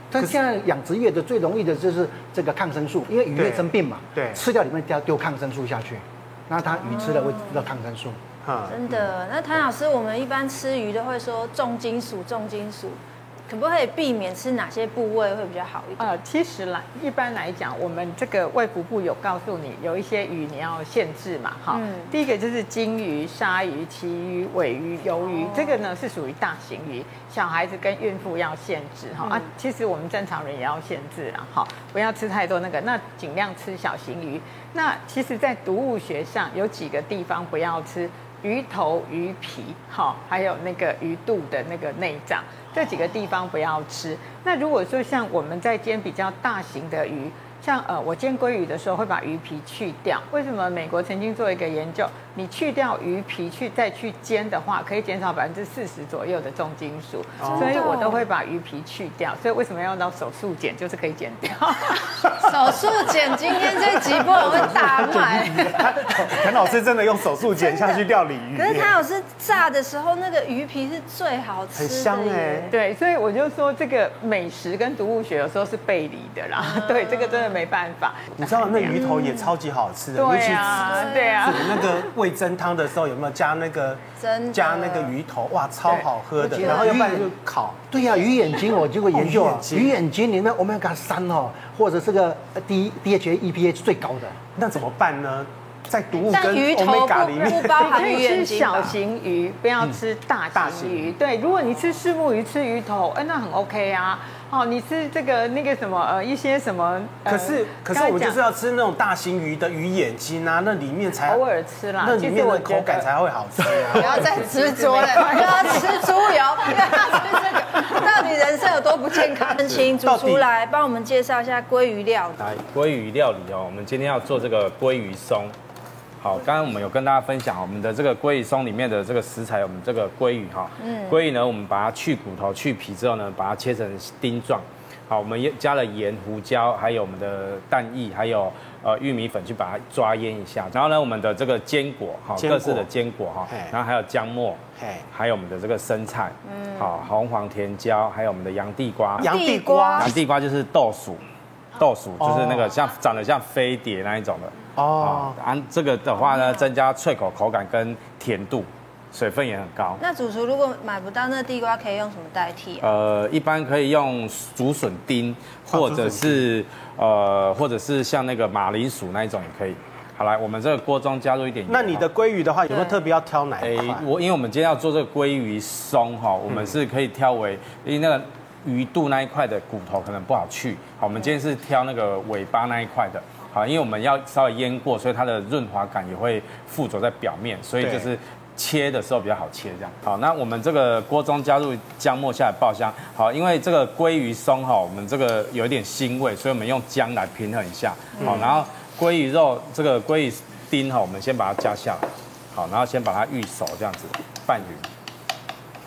但现在养殖业的最容易的就是这个抗生素，因为鱼对会生病嘛，对吃掉里面要丢抗生素下去，那它鱼吃了哦会吃到抗生素。哈真的，那谭老师，我们一般吃鱼都会说重金属，重金属。可不可以避免吃哪些部位会比较好一点？呃，其实啦，一般来讲，我们这个卫福部有告诉你，有一些鱼你要限制嘛，哈。嗯第一个就是金鱼、鲨鱼、旗鱼、尾鱼、鱿鱼，这个呢是属于大型鱼，小孩子跟孕妇要限制哈、啊。其实我们正常人也要限制啦，哈，不要吃太多那个，那尽量吃小型鱼。那其实，在毒物学上有几个地方不要吃。鱼头、鱼皮，哈、还有那个鱼肚的那个内脏，这几个地方不要吃。那如果说像我们在煎比较大型的鱼，像呃，我煎鲑鱼的时候会把鱼皮去掉。为什么美国曾经做一个研究，你去掉鱼皮去再去煎的话，可以减少百分之四十左右的重金属，所以我都会把鱼皮去掉。所以为什么要用到手术剪，就是可以剪掉。手术剪今天这集不能会大卖。谭老师真的用手术剪下去料理鱼 可，是谭老师炸的时候，那个鱼皮是最好吃的，很香哎。对，所以我就说这个美食跟毒物学有时候是背离的啦。对，这个真的没办法。你知道那鱼头也超级好吃的，尤对其啊，对啊煮。那个味噌汤的时候，有没有加那个真的加那个鱼头？哇，超好喝的。对然后要不然就烤。对呀、鱼眼睛我经过研究啊哦，鱼鱼眼睛眼睛里面 omega 三哦，或者这个 D DHA EPA 是 E 最高的。那怎么办呢？在毒物但跟鱼头 omega 不里不面，包含可鱼以眼吃睛吧小型鱼，不要吃大嗯大型型鱼。对，如果你吃虱目鱼、吃鱼头，哎，那很 OK 啊。哦，你吃这个那个什么呃一些什么，呃可是可刚是才我们就是讲要吃那种大型鱼的鱼眼睛啊，那里面才偶尔吃啦，那其里实面我的觉口感得才会好吃 不啊。要再执着了，又要吃猪 油，又要吃这个，到底人生有多不健康？请主厨来帮我们介绍一下鲑鱼料理。来，鲑鱼料理哦，我们今天要做这个鲑鱼松。好，刚刚我们有跟大家分享我们的这个鲑鱼松里面的这个食材，我们这个鲑鱼哈，嗯，鲑鱼呢，我们把它去骨头、去皮之后呢，把它切成丁状。好，我们也加了盐、胡椒，还有我们的蛋液，还有呃玉米粉去把它抓腌一下。然后呢，我们的这个坚果哈，坚果各式的坚果哈嘿，然后还有姜末，嘿还有我们的这个生菜，嗯，好，红黄甜椒，还有我们的洋地瓜，洋地瓜然后地瓜就是豆薯，豆薯就是那个像长得像飞碟那一种的哦哦。，按这个的话呢，增加脆口口感跟甜度，水分也很高。那主厨如果买不到那地瓜，可以用什么代替、啊？呃，一般可以用竹笋丁，啊或者是呃，或者是像那个马铃薯那一种也可以。好来，我们这个锅中加入一点油。那你的鲑鱼的话，有没有特别要挑哪哎一块？，我因为我们今天要做这个鲑鱼松哈，我们是可以挑为，因为那个鱼肚那一块的骨头可能不好去，好，我们今天是挑那个尾巴那一块的，好，因为我们要稍微腌过，所以它的润滑感也会附着在表面，所以对就是。切的时候比较好切，这样好。那我们这个锅中加入姜末下来爆香，好，因为这个鲑鱼松哈，我们这个有一点腥味，所以我们用姜来平衡一下，好。然后鲑鱼肉这个鲑鱼丁哈，我们先把它加下来，好，然后先把它预熟这样子拌匀。